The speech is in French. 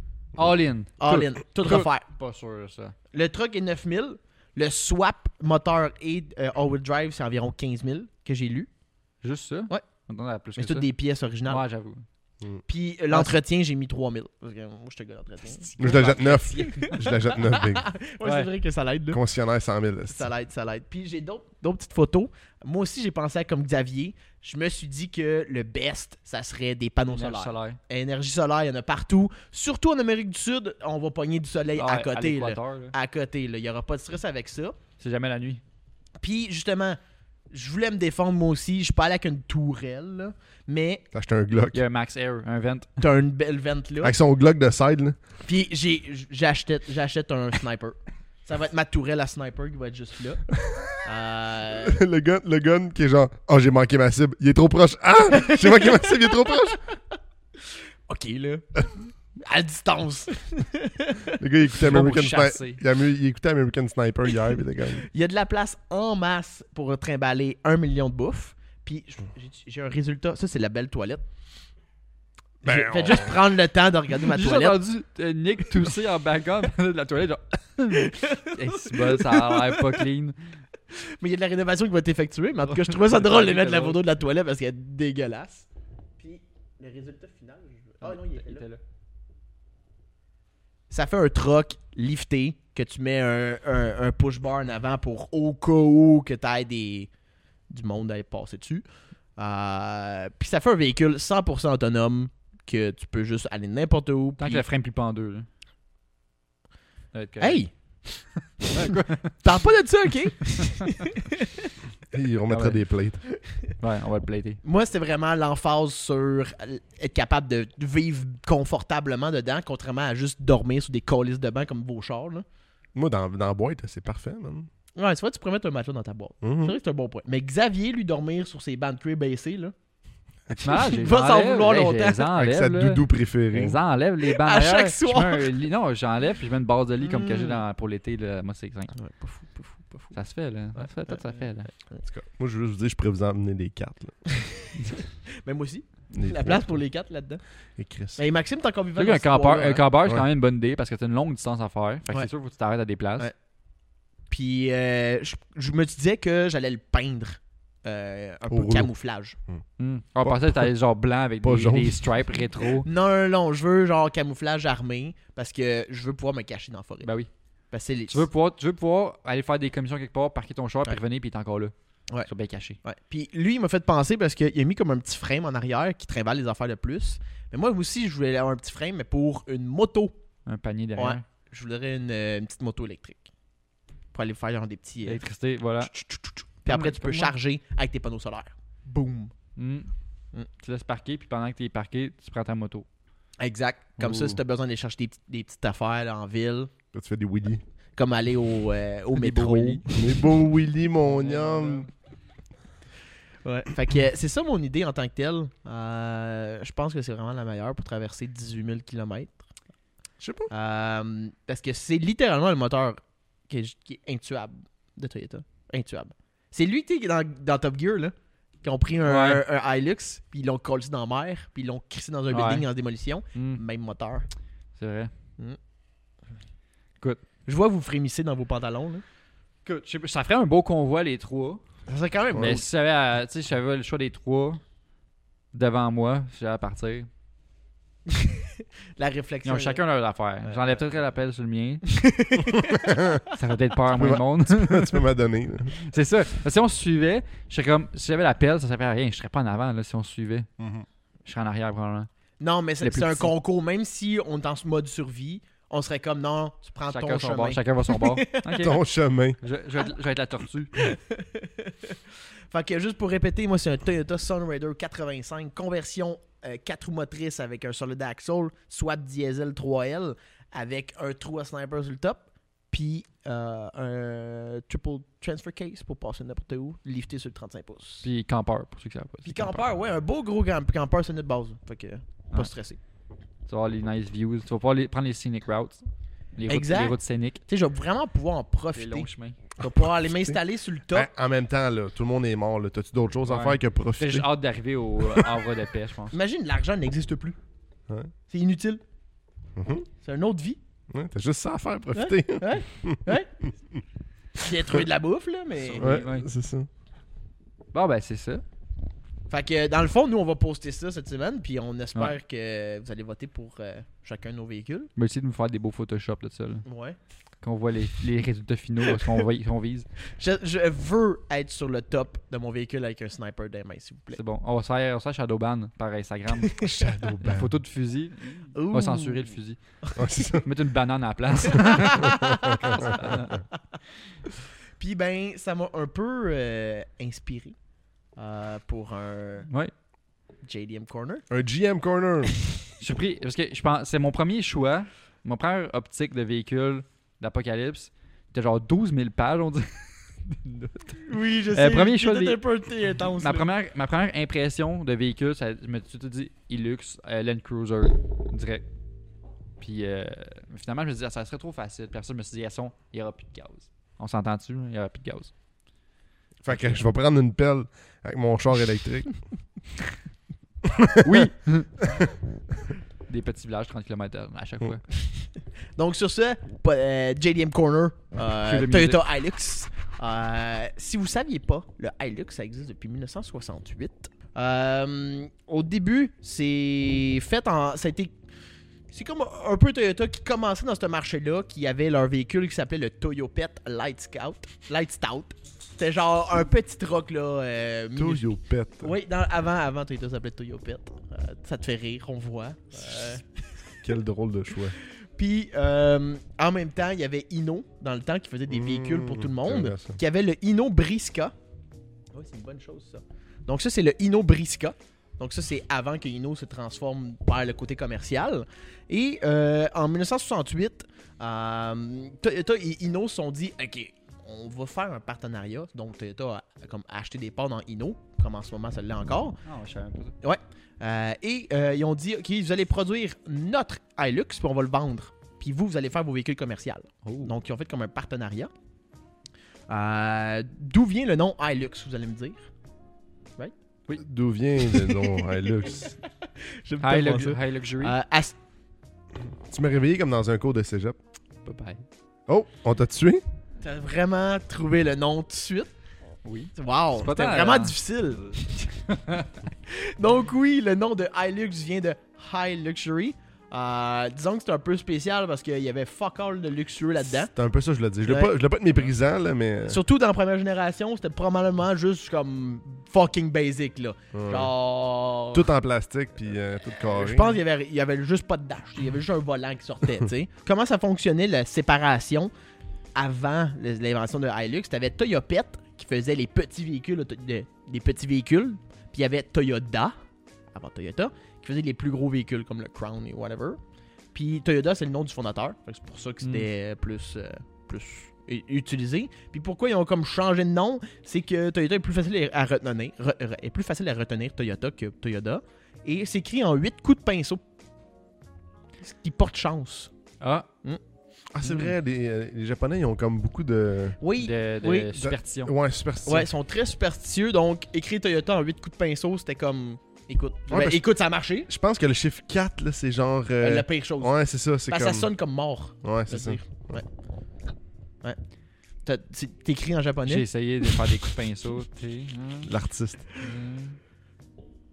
All in. All in. Tout Tout. refaire. Pas sûr, ça. Le truck est 9000. Le swap moteur et euh, all-wheel drive, c'est environ 15 000 que j'ai lu. Juste ça? Ouais. On en a plus que Mais c'est ça. toutes des pièces originales. Ouais, j'avoue. Puis euh, l'entretien, j'ai mis 3000. Parce que moi, je te gars d'entretien. Moi, je la jette neuf. Je la jette neuf, big. Ouais, c'est Ouais. vrai que ça l'aide, là. Concessionnaire 100 000. Ça l'aide, ça l'aide. Puis j'ai d'autres d'autres petites photos. Moi aussi, j'ai pensé à comme Xavier. Je me suis dit que le best, ça serait des panneaux Énergie solaires. solaire. Énergie solaire, il y en a partout. Surtout en Amérique du Sud, on va pogner du soleil à Ah, Ouais, côté. là. l'équateur, là. À côté, là. il n'y aura pas de stress avec ça. C'est jamais la nuit. Puis justement, je voulais me défendre moi aussi. Je suis pas allé avec une tourelle, là. mais T'as acheté un Glock. Il y a un Max Air, un vent. t'as une belle vente là. Avec son Glock de side, là. Puis j'ai- j'achète j'achète un sniper. Ça va être ma tourelle à sniper qui va être juste là. Euh, le, gun, le gun qui est genre « Oh, j'ai manqué ma cible. Il est trop proche. Ah! J'ai manqué ma cible, il est trop proche. OK, là. À distance. » Le gars, il écoutait Bon American, pour Sniper. chasser. il, a mu- il écoutait American Sniper hier. puis il était comme... Il y a de la place en masse pour trimballer un million de bouffes. Puis j- j'ai- j'ai un résultat. Ça, c'est la belle toilette. Ben, J'ai- Faites on- juste prendre le temps de regarder ma J'ai juste toilette. entendu euh, Nick tousser en background de la toilette, genre. hey, c'est bon, ça a l'air pas clean. Mais il y a de la rénovation qui va être effectuée. Mais en tout cas, je trouvais ça drôle de mettre la Drôle. photo de la toilette parce qu'elle est dégueulasse. Puis le résultat final. je- Ah non, il était là. Ça fait un troc lifté que tu mets un, un- un push bar en avant pour au cas où que tu des du monde à passer dessus. Euh, puis ça fait un véhicule 100% autonome que tu peux juste aller n'importe où. Tant puis- que le frein plie pas en deux, là. Ça va être correct. Hey! Ouais, quoi? Parle pas de ça, OK? Hey, on mettrait Ah ouais. des plates. Ouais, on va le plater. Moi, c'était vraiment l'emphase sur l- être capable de vivre confortablement dedans, contrairement à juste dormir sur des colisses de bain comme vos chars. Là. Moi, dans, dans la boîte, c'est parfait, man. Ouais, c'est vrai, tu pourrais mettre un matelas dans ta boîte. Mhm. C'est vrai que c'est un bon point. Mais Xavier, lui, dormir sur ses bancs de cuir baissés, là, Ah, j'ai- Il va s'en j'enlève, vouloir hey, longtemps. j'ai- j'enlève, Avec sa là. doudou préférée. Ils enlèvent les bancs À arrière, chaque je mets soir. un lit- Non, j'enlève puis je mets une base de lit comme que j'ai Mm. dans- pour l'été. là. Moi, c'est simple. pas fou, pas fou, pas fou. Ça se fait, là. Ça se fait, tout ça fait, là. En tout cas, moi, je veux juste vous dire, je pourrais vous en amener des cartes. Là. Mais moi aussi, Des la trois. place pour les quatre là-dedans. Et Chris. Mais Maxime, t'es encore vivant. Tu sais qu'un dans cette campeur, histoire-là, un hein. campeur, c'est Ouais. quand même une bonne idée parce que t'as une longue distance à faire. Fait que Ouais. c'est sûr, faut que tu t'arrêtes à des places. Ouais. hein. Puis euh, je, je me disais que j'allais le peindre euh, un Au peu rouleau. camouflage. Hmm. On pensait que t'allais genre blanc avec Pas des, jaune. des stripes rétro. Non, non, je veux genre camouflage armé parce que je veux pouvoir me cacher dans la forêt. ben oui. Parce que c'est les- Tu veux, pouvoir, tu veux pouvoir aller faire des commissions quelque part, parquer ton char, Ouais. puis revenir, puis il est encore là. Ouais. Tu bien caché. Ouais. Puis lui, il m'a fait penser parce qu'il a mis comme un petit frame en arrière qui trimballe les affaires de plus. Mais moi aussi, je voulais avoir un petit frame, mais pour une moto. Un panier derrière. Ouais. Je voudrais une, euh, une petite moto électrique. Pour aller faire genre, des petits. euh, Électricité, voilà. tchou, tchou, tchou, tchou. Puis après, tu peux Ah. Comme moi. charger avec tes panneaux solaires. Boum. Hmm. Hmm. Tu laisses parquer, puis pendant que t'es parqué, tu prends ta moto. Exact. Comme ça, Ouh. si tu as besoin d'aller chercher des, petites- des petites affaires là, en ville, Là, tu fais des wheelies. comme aller au, euh, au Des métro. beaux wheelies. Mes beaux wheelies, mon homme. Ouais. Fait que euh, c'est ça mon idée en tant que telle. Euh, je pense que c'est vraiment la meilleure pour traverser 18 000 km. Je sais pas. Euh, parce que c'est littéralement le moteur qui est, qui est intuable de Toyota. Intuable. C'est lui qui est dans, dans Top Gear, là. Qui ont pris un, Ouais. un- un Hilux, puis ils l'ont collé dans la mer, puis ils l'ont crissé dans un Ouais. building en démolition. Hmm. Même moteur. C'est vrai. Je vois vous frémissez dans vos pantalons, là. Écoute, je sais pas, ça ferait un beau convoi, les trois. Ça serait quand même Mais beau. si j'avais à- tu sais, si j'avais le choix des trois devant moi, si j'avais à partir. La Ils réflexion. ont là. chacun leur affaire. Ouais. J'enlève peut-être l'appel sur le mien. ça fait peut-être peur à moins de Ouais. monde. tu peux m'en donner. là. C'est ça. Si on se suivait, je serais comme. Si j'avais l'appel, ça servait à rien. Je serais pas en avant là, si on se suivait. Je serais en arrière probablement. Non, mais c'est Le plus c'est un petit. concours. Même si on est en ce mode survie, on serait comme non, tu prends Chacun, ton son chemin. bord, chacun va son bord. Ok. Ton chemin. Je, je vais être- je vais être la tortue. Fait que juste pour répéter, moi c'est un Toyota Sunraider 85, conversion 4 roues motrices avec un solid axle, soit diesel 3L, avec un trou à sniper sur le top, puis euh, un triple transfer case pour passer n'importe où, lifté sur le 35 pouces. Puis campeur, pour ceux qui savent pas. Puis C'est campeur, ouais, un beau gros camp- campeur, c'est notre base. Fait que, pas Ouais. stressé. Tu vas avoir les nice views. Tu vas pouvoir les- prendre les scenic routes. Les routes, Exact. les routes scéniques. Tu sais, je vais vraiment pouvoir en Les profiter. longs chemins. Je vais pouvoir aller m'installer sur le top. Hein, en même temps, là, tout le monde est mort. là. T'as-tu d'autres choses à Ouais. faire que J'ai profiter? juste hâte d'arriver au euh, havre de paix, je pense. Imagine, l'argent n'existe plus. Ouais. C'est inutile. Mhm. C'est une autre vie. Ouais, T'as juste ça à faire, profiter. Ouais? Ouais? Détruire de la bouffe, là, mais. Ouais. Ouais, c'est ça. Bon, ben, c'est ça. Fait que dans le fond, nous, on va poster ça cette semaine, puis on espère que vous allez voter pour euh, chacun de nos véhicules. Je vais essayer de me faire des beaux Photoshop là, de ça. là. Ouais. Qu'on voit les, les résultats finaux, euh, ce qu'on vi- qu'on vise. Je, je veux être sur le top de mon véhicule avec un sniper dans les mains, s'il vous plaît. C'est bon. On sert, on sert Shadowban par Instagram. La Shadowban. photo de fusil. On va censurer le fusil. Ouais, c'est ça. Mettre une banane à la place. Puis ben, ça m'a un peu euh, inspiré euh, pour un ouais. JDM Corner. Un GM Corner. Je suis pris parce que je pense c'est mon premier choix, mon première optique de véhicule d'Apocalypse. C'était genre 12 000 pages, on dit. Oui, je sais, Euh, premier il choix était des- un peu intense. ma, première, ma première impression de véhicule, ça, je me suis tout dit Hilux, euh, Land Cruiser, direct. Puis euh, finalement, je me suis dit, ah, ça serait trop facile. Puis après ça, je me suis dit, elles sont, il n'y aura plus de gaz. On s'entend-tu? hein? Il n'y aura plus de gaz. fait que je vais prendre une pelle avec mon char électrique. Oui! Des petits villages, 30 km à chaque fois. Oh. Donc sur ce, po- euh, JDM Corner, euh, Cue de Toyota Hilux. Euh, si vous saviez pas, le Hilux, ça existe depuis 1968. Euh, au début, c'est fait en... Ça a été... C'est comme un peu Toyota qui commençait dans ce marché-là, qui avait leur véhicule qui s'appelait le Toyopet Light Scout. Light Stout. C'était genre un petit truck là. euh, minuscule. Toujours pète. Oui, dans- avant, avant Toyota ça s'appelait Toyopet. Euh, ça te fait rire, on voit. Euh, Quel drôle de choix. Puis euh, en même temps, il y avait Inno dans le temps qui faisait des véhicules pour Mmh, tout le j'aime monde, bien ça. qui avait le Inno Brisca. Oui, c'est une bonne chose ça. Donc ça c'est le Inno Brisca. Donc ça c'est avant que Inno se transforme vers le côté commercial. Et euh, en 1968, euh, Toyota et Inno se sont dit OK, on va faire un partenariat. Donc Toyota a, a comme acheté des parts dans Inno, comme en ce moment ça l'est encore. Non, Ah, je savais pas ça. Euh, et euh, ils ont dit, OK, vous allez produire notre Hilux, puis on va le vendre. Puis vous, vous allez faire vos véhicules commerciaux. Oh. Donc, ils ont fait comme un partenariat. Euh, D'où vient le nom Hilux, vous allez me dire? D'où vient le nom Hilux? J'aime High, lux- high Luxury. Euh, Tu m'as réveillé comme dans un cours de cégep. Bye bye. Oh, on t'a tué? T'as vraiment trouvé le nom tout de suite? Oui. Wow, C'est pas c'était tant, vraiment hein. difficile. Donc oui, le nom de Hilux vient de High Luxury. Euh, disons que c'est un peu spécial parce qu'il y avait fuck all de luxueux là-dedans. C'est un peu ça, je l'ai dit. Je l'ai Ouais. pas, je l'ai pas de méprisant, là, mais. Euh. Surtout dans la première génération, c'était probablement juste comme fucking basic là. Ouais. Genre. Tout en plastique, puis euh, tout carré. Je pense qu'il y avait, il y avait juste pas de dash. Il y avait juste un volant qui sortait, tu sais. Comment ça fonctionnait la séparation avant le- l'invention de Hilux T'avais Toyopet qui faisait les petits véhicules, auto- de- des petits véhicules. Puis il y avait Toyota, avant Toyota, qui faisait les plus gros véhicules comme le Crown et whatever. Puis Toyota, c'est le nom du fondateur. Fait que C'est pour ça que Hmm. c'était plus, euh, plus u- utilisé. Puis pourquoi ils ont comme changé de nom C'est que Toyota est plus facile à retenir, re- re- est plus facile à retenir Toyota que Toyota. Et c'est écrit en 8 coups de pinceau. Ce qui porte chance. Ah, Ah, c'est vrai, les, euh, les Japonais, ils ont comme beaucoup de. Oui. de, de oui. superstition. Ouais, superstition. Ouais, ils sont très superstitieux. Donc, écrire Toyota en 8 coups de pinceau, c'était comme. Écoute, Ouais, ben, parce- écoute, ça a marché. Je pense que le chiffre 4, là, c'est genre. euh, la pire chose. Ouais, c'est ça, c'est Parce que comme. ça sonne comme mort. Ouais, c'est je veux ça. dire. Ouais. Ouais. T'as- c'est- T'écris en J'ai japonais. essayé de faire des coups de pinceau. t'sais. Hein, L'artiste. hein.